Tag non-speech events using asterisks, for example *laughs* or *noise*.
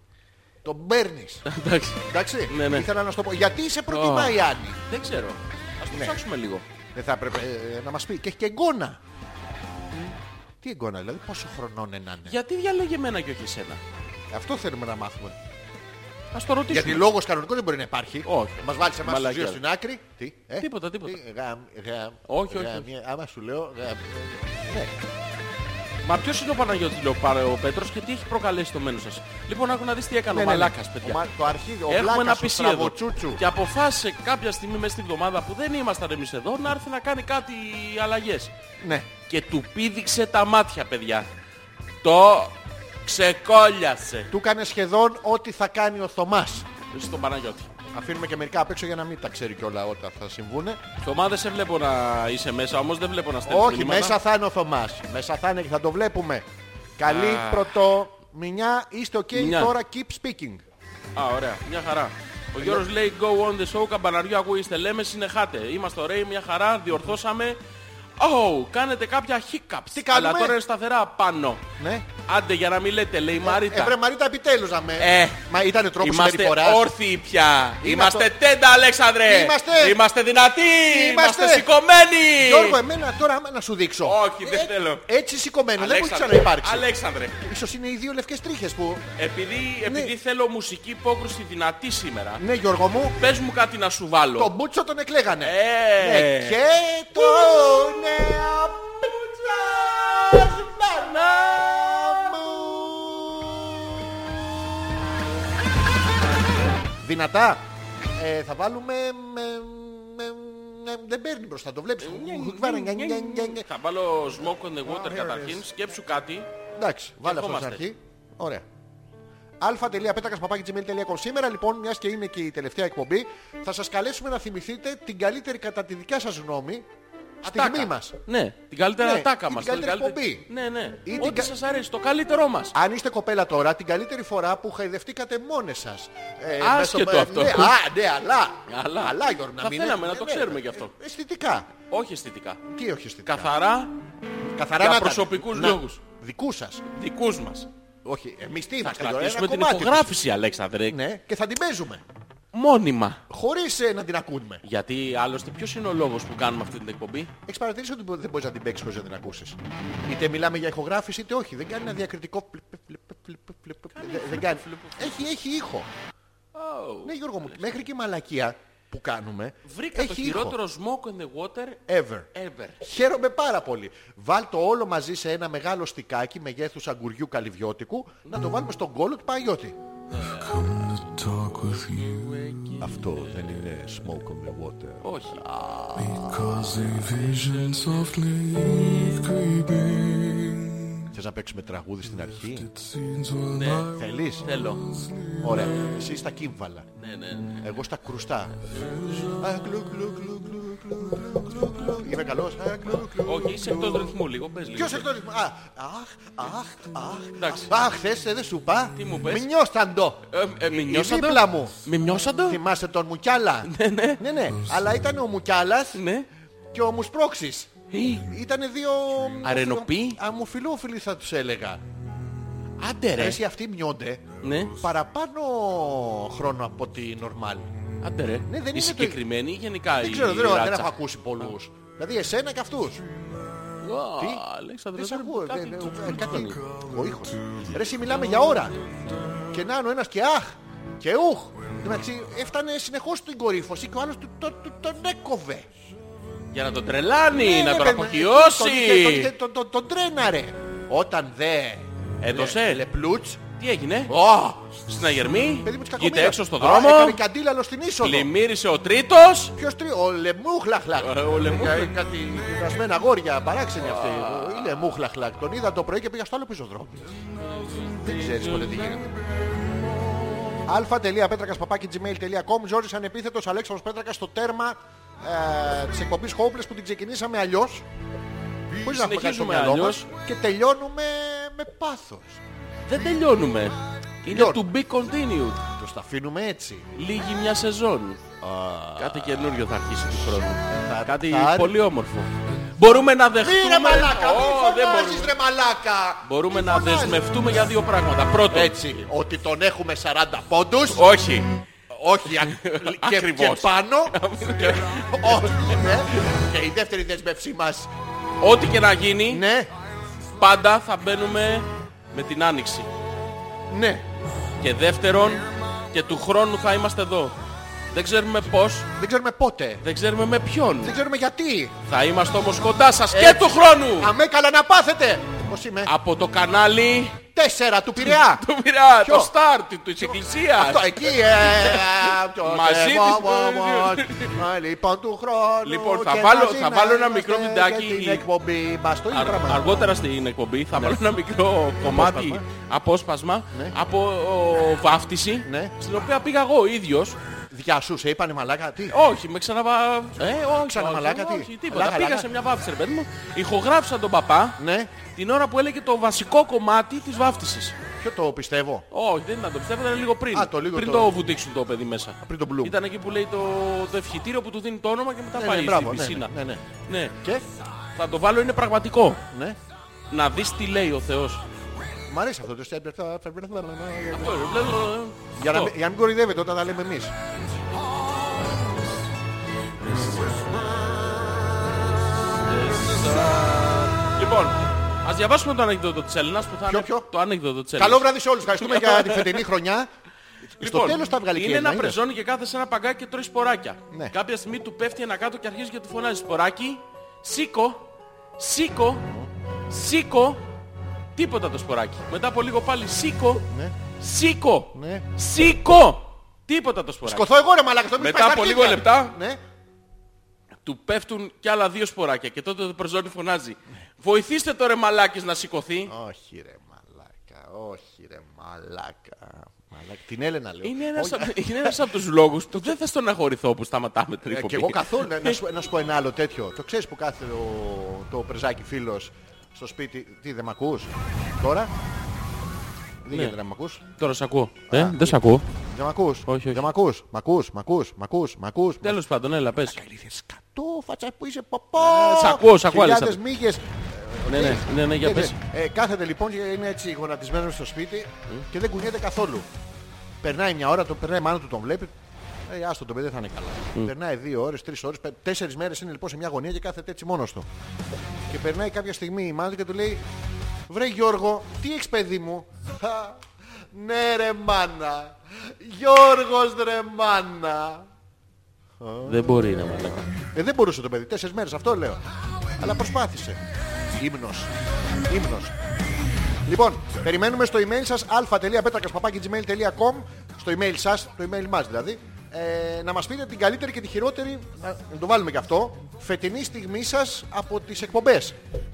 Τον παίρνεις. Εντάξει. Εντάξει, Ναι, ναι. ήθελα να σου το πω. Γιατί σε προτιμάει η Άννη. Δεν ξέρω. Ας το Ναι. ψάξουμε λίγο. Δεν θα έπρεπε ε, να μας πει. Και έχει και εγκόνα. Τι εγκόνα, δηλαδή πόσο χρονών είναι να είναι. Γιατί διαλέγει εμένα και όχι εσένα. Αυτό θέλουμε να μάθουμε. Ας το ρωτήσουμε. Γιατί λόγος κανονικός δεν μπορεί να υπάρχει. Όχι. Μας βάλεις εμάς τους Μαλακιά. δύο στην άκρη. Τι, ε? Τίποτα, τίποτα. Τι, γαμ- γαμ- Όχι, όχι, γαμ- Άμα σου λέω... γαμ- Ναι. Μα ποιος είναι ο Παναγιώτης, λέει ο Πα- ο Πέτρος και τι έχει προκαλέσει το μένο σας. Λοιπόν, άκου να δεις τι έκανε Ναι, ο ναι, ναι. Μαλάκας, Ο παιδιά. Μα- Το αρχίδι, ο Έχουμε ένα Βλάκας, ο PC εδώ. Στραβοτσούτσου. Και αποφάσισε κάποια στιγμή μέσα στη βδομάδα που δεν ήμασταν εμείς εδώ να έρθει να κάνει κάτι αλλαγές. Ναι. Και του πήδηξε τα μάτια, παιδιά. Το ξεκόλιασε Του έκανε σχεδόν ό,τι θα κάνει ο Θωμάς. στον Παναγιώτη. Αφήνουμε και μερικά απ' έξω για να μην τα ξέρει κιόλα όταν θα συμβούνε. Θωμά δεν σε βλέπω να είσαι μέσα, όμως δεν βλέπω να στέλνεις Όχι, μηνύματα. μέσα θα είναι ο Θωμάς. Μέσα θα είναι και θα το βλέπουμε. Καλή Α. πρωτομηνιά. Είστε ok Μηνιά. τώρα. Keep speaking. Α, ωραία. Μια χαρά. Ο Ε, Γιώργος ναι. λέει go on the show, καμπαναριού ακούγεστε. Λέμε συνεχάτε. Είμαστε ωραίοι, μια χαρά, διορθώσαμε. Oh, κάνετε κάποια hiccups. Τι κάνουμε? Αλλά τώρα είναι σταθερά πάνω. Ναι. Άντε για να μην λέτε, λέει η Μαρίτα. Ε, βρε Μαρίτα, επιτέλους να με... Ε, Μα ήταν τρόπος Είμαστε συμπεριφοράς. όρθιοι πια. Είμαστε Είμαστε- τέντα, Αλέξανδρε. Είμαστε. Είμαστε δυνατοί. Είμαστε. Είμαστε σηκωμένοι. Γιώργο, εμένα τώρα άμα να σου δείξω. Ε, Όχι, δεν θέλω. Έτσι σηκωμένο, δεν μου έχει Αλέξανδρε, ξαναυπάρξει. Αλέξανδρε, Ίσως είναι οι δύο λευκές τρίχες που... επειδή, επειδή θέλω μουσική υπόκρουση δυνατή σήμερα, Ναι, Γιώργο μου, πες μου κάτι να σου βάλω. Το μπούτσο τον εκλέγανε. Ε. Ναι, και το νέα μπουτσασμάνα μου. Δυνατά. Ε, θα βάλουμε... με- με- με- δεν παίρνει μπροστά, το Ε, βλέπεις. Θα βάλω smoke on the water here it καταρχήν. Σκέψου κάτι. Εντάξει, βάλε αυτό στην Ερχόμαστε. αρχή. Ωραία. α.πέτακα.gmail.com Σήμερα λοιπόν, μια και είναι και η τελευταία εκπομπή, θα σας καλέσουμε να θυμηθείτε την καλύτερη κατά τη δικιά σας γνώμη στιγμή Ατάκα. μας. Ναι, την καλύτερη Ναι, ατάκα ή μας. την την καλύτερη εκπομπή. Ναι, ναι. Ή την Ό,τι κα- σας αρέσει, το καλύτερό μας. Αν είστε κοπέλα τώρα, την καλύτερη φορά που χαϊδευτήκατε μόνες σας. Ε, Άσχετο μέσα στο- αυτό. Ναι, α, ναι, αλλά. Αλλά. Γιώργο, να Θα μην θέλαμε είναι- να το ναι, ξέρουμε ναι, γι' αυτό. ε, Αισθητικά. Όχι αισθητικά. Τι όχι αισθητικά. Καθαρά Καθαρά για να ήταν. προσωπικούς Να- λόγους. Δικούς σας. δικούς μας. Όχι, εμείς τι Θα είμαστε. Γιώργο, κρατήσουμε ένα την κομμάτι τους. ηχογράφηση, Αλέξανδρε. Ναι, και θα την παίζουμε. Μόνιμα. Χωρίς ε, να την ακούμε. Γιατί άλλωστε ποιος είναι ο λόγος που κάνουμε αυτή την εκπομπή. Έχεις παρατηρήσει ότι δεν μπορείς να την παίξεις χωρίς να την ακούσεις. Είτε μιλάμε για ηχογράφηση είτε όχι. Δεν κάνει ένα διακριτικό... πλ- πλ- πλ- πλ- πλ- πλ- πλ- Δεν- Δεν κάνει. Έχει, έχει ήχο. Ναι Γιώργο μου, μέχρι και η μαλακία που κάνουμε Βρήκα το έχει ήχο. χειρότερο smoke in the water Ever. ever. Χαίρομαι πάρα πολύ. Βάλ το όλο μαζί σε ένα μεγάλο στικάκι μεγέθους αγκουριού καλυβιώτικου να Mm. το βάλουμε στον κόλλο του Παναγιώτη. talk with you Αυτό δεν είναι smoke on the water. Όχι. because a vision softly creeping Θες να παίξουμε τραγούδι στην αρχή. seems will not Θέλεις. Θέλω. Ωραία. Εσύ στα κύμβαλα. Ναι, ναι, ναι. Εγώ στα κρουστά. Α, γκλου, γκλου, γκλου, γκλου, γκλου, γκλου, γκλου. Είμαι καλός. Α, γκλου, γκλου. Όχι, είσαι εκτός ρυθμού λίγο. Πες λίγο. Ποιος εκτός... Α, αχ, αχ, αχ. Εντάξει. Α, χθες ε, δεν σου είπα. Τι μου πες? Μνιώσταντο. Ε, ε, μη Η νιώσατε. δίπλα μου. Μη νιώσατε. Θυμάσαι τον *laughs* Μουκιάλα. Ναι, ναι. ναι, Αλλά ήταν ο Μουκιάλας Ναι. και ο Μουσπρόξης. Ε, Ήταν δύο... Αρενοποί. Αμοφιλόφιλοι θα τους έλεγα. Ναι. Άντε ρε. Εσύ αυτοί μειώνται Ναι. παραπάνω χρόνο από ότι normal. Άντε ρε. Ναι, δεν είναι η το- συγκεκριμένη ή γενικά Δεν η ξέρω, δεν, δεν ράτσα. έχω ακούσει πολλούς. Δηλαδή εσένα και αυτούς. Ω, Τι? Αλέξανδρε, Δεν σε δεν- ακούω. κάτι- δεν- τσου- ε, τσου- Κάτι. τσου- Ο ήχος. Ρε, εσύ μιλάμε για ώρα. Και να είναι ο ένας και αχ. Και ουχ. Εντάξει, έφτανε συνεχώς στην κορύφωση και ο άλλος του- το- του- τον έκοβε. Για να τον τρελάνει, Ναι, να ρε, τον παιδί, αποχειώσει. τον- τον- τον- Τον τρέναρε. Όταν δε. Έδωσε. λε- Λεπλούτς. Τι έγινε. Ω! Στην Αγερμή. Παιδί μου της Κοίτα κακομοίρας. έξω στον Α, δρόμο. Έκανε καντήλαλο στην είσοδο. Πλημμύρισε ο τρίτος. Ποιος τρί... Ο Λεμούχλαχλακ. Ε, ο Λεμούχλαχλακ. Ε, Κάτι κουρασμένα αγόρια, παράξενη αυτή. Ο Λεμούχλαχλακ. Τον είδα το πρωί και πήγα στο άλλο πίσω δρόμο. Δεν ξέρεις ποτέ τι γίνεται. αλφα.πέτρακας.gmail.com Ζόρις ανεπίθετος Αλέξανδρος Πέτρακας στο τέρμα ε, της εκπομπής Hopeless που την ξεκινήσαμε αλλιώς. Χωρίς να έχουμε κάτι στο Συνεχίζουμε μυαλό μας αλλιώς. και τελειώνουμε με πάθος. Δεν τελειώνουμε. Είναι Τελειώνουμε. to be continued. Τους τα αφήνουμε έτσι. Λίγη μια σεζόν. Κάτι καινούριο θα αρχίσει του χρόνου. Θα- Κάτι θα- πολύ όμορφο. Ναι, Μπορούμε να Μη δεχτούμε... ρε μαλάκα, μη Ω, δεν φωνάζεις μπορούμε. ρε μαλάκα. Μπορούμε Μη να φωνάζεις. δεσμευτούμε για δύο πράγματα. Πρώτον, Έτσι, ότι τον έχουμε 40 πόντους, όχι. όχι *laughs* α- και, Ακριβώς. και πάνω, όχι, ναι. Και η δεύτερη δεσμευσή μας, Ό,τι και να γίνει, ναι, πάντα θα μπαίνουμε με την άνοιξη. ναι, Και δεύτερον, και του χρόνου θα είμαστε εδώ. Δεν ξέρουμε πώς, δεν ξέρουμε πότε, δεν ξέρουμε με ποιον. δεν ξέρουμε γιατί, Θα είμαστε όμως κοντά σας και του χρόνου. αμέκαλα να πάθετε, πώς είμαι, Από το κανάλι τέσσερα του Πειραιά, του Μοιρά, Ποιο? το start της εκκλησίας. αυτό εκεί, ε, το- *laughs* Μαζί ε, της- βο- βο- βο- Α, λοιπόν του χρόνου Λοιπόν, θα και βάλω- μαζί θα να βάλω ένα είμαστε μικρό βιντεάκι. για την εκπομπή μας, το ίδιο Αρ- πράγμα. αργότερα στην εκπομπή θα βάλω ένα μικρό κομμάτι απόσπασμα Ναι. από ο, βάφτιση Ναι. στην οποία πήγα εγώ ίδιος. Διασούσε, είπανε μαλάκα, τι. Όχι, με ξαναβα... Ε, όχι, Ξαναμαλάκα, όχι, τι? όχι, τίποτα. Λάκα, πήγα λάκα. σε μια βάφτιση, ρε παιδί μου. Ηχογράφησα τον παπά Ναι, την ώρα που έλεγε το βασικό κομμάτι της βάφτισης. Ποιο το πιστεύω. Όχι, δεν ήταν το πιστεύω, ήταν λίγο πριν. Α, το λίγο πριν το- το... βουτήξουν το παιδί μέσα. πριν το Bloom. Ήταν εκεί που λέει το, το ευχητήριο που του δίνει το όνομα και μετά Ναι, πάει ναι, μπράβο, ναι, στην πισίνα. ναι, ναι, Ναι. Και, Θα το βάλω, είναι πραγματικό. ναι. Να δεις τι λέει ο Θεός. Μ' αρέσει αυτό το Αυτό, ρε, βλέπω, ε, Για να, αυτό. μην- για να μην κοροϊδεύετε όταν τα λέμε εμείς. Λοιπόν, ας διαβάσουμε το ανέκδοτο της Έλληνας που θα Ποιο, είναι ποιο? το ανέκδοτο της Έλληνας. Λοιπόν, Καλό βράδυ σε όλους. Ευχαριστούμε για τη φετινή χρονιά. Στο τέλος τα βγάλει και η Είναι Έλληνα, ένα είδες. πρεζόνι και κάθε σε ένα παγκάκι και τρώει σποράκια. Ναι. Κάποια στιγμή του πέφτει ένα κάτω και αρχίζει και του φωνάζει σποράκι. Σήκω, σήκω, σήκω. Τίποτα το σποράκι. Μετά από λίγο πάλι σήκω, Ναι. σήκω, Ναι. σήκω. Τίποτα το σποράκι. Σκοθώ εγώ ρε μαλάκα. το μην Μετά σπάς τα από αρχίδια. λίγο λεπτά. Ναι. Του πέφτουν κι άλλα δύο σποράκια και τότε το πρεζόνι φωνάζει. Βοηθήστε το ρε μαλάκες να σηκωθεί. Όχι ρε μαλάκα. Όχι ρε μαλάκα. Μαλάκα. Την Έλενα λέω. Είναι ένας, Όχι, ε, από, *laughs* είναι ένας από τους λόγους που δεν θα στον αγχωρηθώ που σταματάμε την Ε, εκπομπή. Και εγώ καθόλου. να, να σου, να σου πω ένα άλλο τέτοιο. Το ξέρεις που κάθεται ο, το πρεζάκι φίλος στο σπίτι. Τι δεν μ' ακούς τώρα. Δεν Ναι. γίνεται να μ' ακούς. Τώρα σ' ακούω. Ε, δεν σ' ακούω. Δεν μ' ακούς. όχι. Δεν μ' ακούς. Μ' ακούς. Μ' ακούς. Μ' ακούς. Μ' ακούς. Τέλος πάντων, έλα πες. Ηλίθιες κατώ, φάτσα που είσαι παπά. Ε, σ' ακούω, σ' ακούω, Χιλιάδες Αλέξανδρε. μύγες. Ναι, ναι, ναι, ναι, για Ε, πες. ε, κάθεται λοιπόν και είναι έτσι γονατισμένο στο σπίτι και δεν κουνιέται καθόλου. Περνάει μια ώρα, το περνάει μάνα του, τον βλέπει. Ε, άστο το παιδί δεν θα είναι καλά. Περνάει δύο ώρες, τρεις ώρες, πέ- τέσσερις μέρες είναι λοιπόν σε μια γωνία και κάθεται έτσι μόνος του. Και περνάει κάποια στιγμή η μάνα του και του λέει Βρε Γιώργο, τι έχεις παιδί μου. *laughs* «Χα, ναι ρε μάνα, Γιώργος ρε μάνα. Δεν μπορεί να μαλάκα. Ε, δεν μπορούσε το παιδί. Τέσσερι μέρε, αυτό λέω. Αλλά προσπάθησε. Ήμνο. Ήμνο. Λοιπόν, περιμένουμε στο email σας α.πέτρακα.gmail.com στο email σας, το email μας δηλαδή ε, να μας πείτε την καλύτερη και τη χειρότερη να να το βάλουμε και αυτό φετινή στιγμή σας από τις εκπομπές